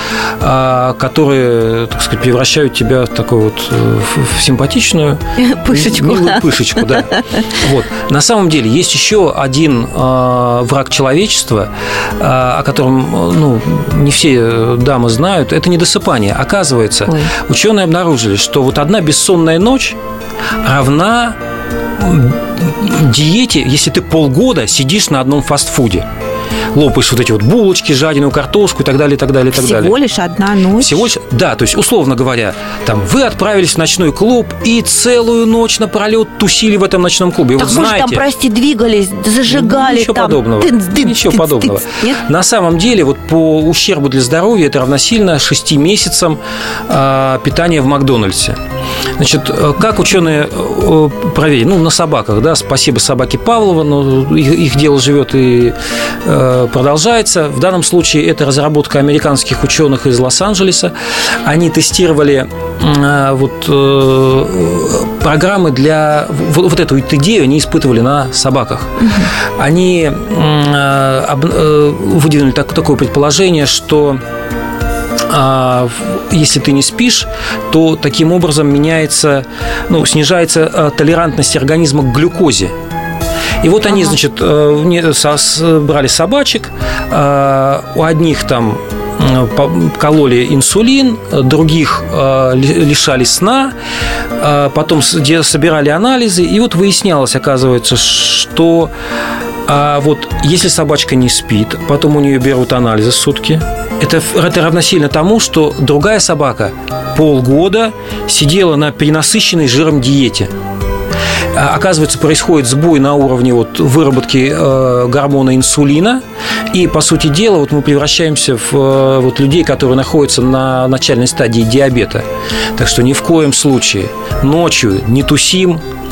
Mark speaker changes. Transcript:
Speaker 1: э, которые, так сказать, превращают тебя в такую вот э, в, в симпатичную
Speaker 2: Пышечку.
Speaker 1: милую пышечку, да. Вот. На самом деле есть еще один э, враг человечества, э, о котором э, ну, не все дамы знают. Это недосыпание. Оказывается,
Speaker 2: Ой.
Speaker 1: ученые обнаружили, что вот одна бессонная ночь равна диете, если ты полгода сидишь на одном фастфуде. Лопаешь вот эти вот булочки, жадину, картошку и так далее, и так далее, и так
Speaker 2: Всего
Speaker 1: далее.
Speaker 2: лишь одна ночь.
Speaker 1: Всего лишь, да, то есть, условно говоря, там вы отправились в ночной клуб и целую ночь напролет тусили в этом ночном клубе. И
Speaker 2: Так
Speaker 1: вот
Speaker 2: же
Speaker 1: знаете,
Speaker 2: там, прости, двигались, зажигали
Speaker 1: Ничего
Speaker 2: там.
Speaker 1: подобного.
Speaker 2: Тынц, дынц,
Speaker 1: Ничего
Speaker 2: тыц,
Speaker 1: подобного.
Speaker 2: тыц. Нет?
Speaker 1: На самом деле, вот по ущербу для здоровья это равносильно 6 месяцам э, питания в Макдональдсе. Значит, э, как ученые э, проверили? Ну, на собаках, да, спасибо собаке Павлова, но их, их дело живет и э, продолжается. В данном случае это разработка американских ученых из Лос-Анджелеса. Они тестировали э, вот э, программы для вот, вот эту вот идею они испытывали на собаках. Они э, об- э, выдвинули так- такое предположение, что если ты не спишь, то таким образом меняется, ну, снижается а, толерантность организма к глюкозе. И вот они, значит, э, брали собачек, а, у одних там кололи инсулин, других ли- лишали сна, а потом собирали анализы, и вот выяснялось, оказывается, что а вот если собачка не спит, потом у нее берут анализы сутки, это, это равносильно тому, что другая собака полгода сидела на перенасыщенной жиром диете. А, Оказывается, происходит сбой на уровне вот выработки э, гормона инсулина, и, по сути дела, вот мы превращаемся в э, вот людей, которые находятся на начальной стадии диабета. Так что ни в коем случае ночью не тусим,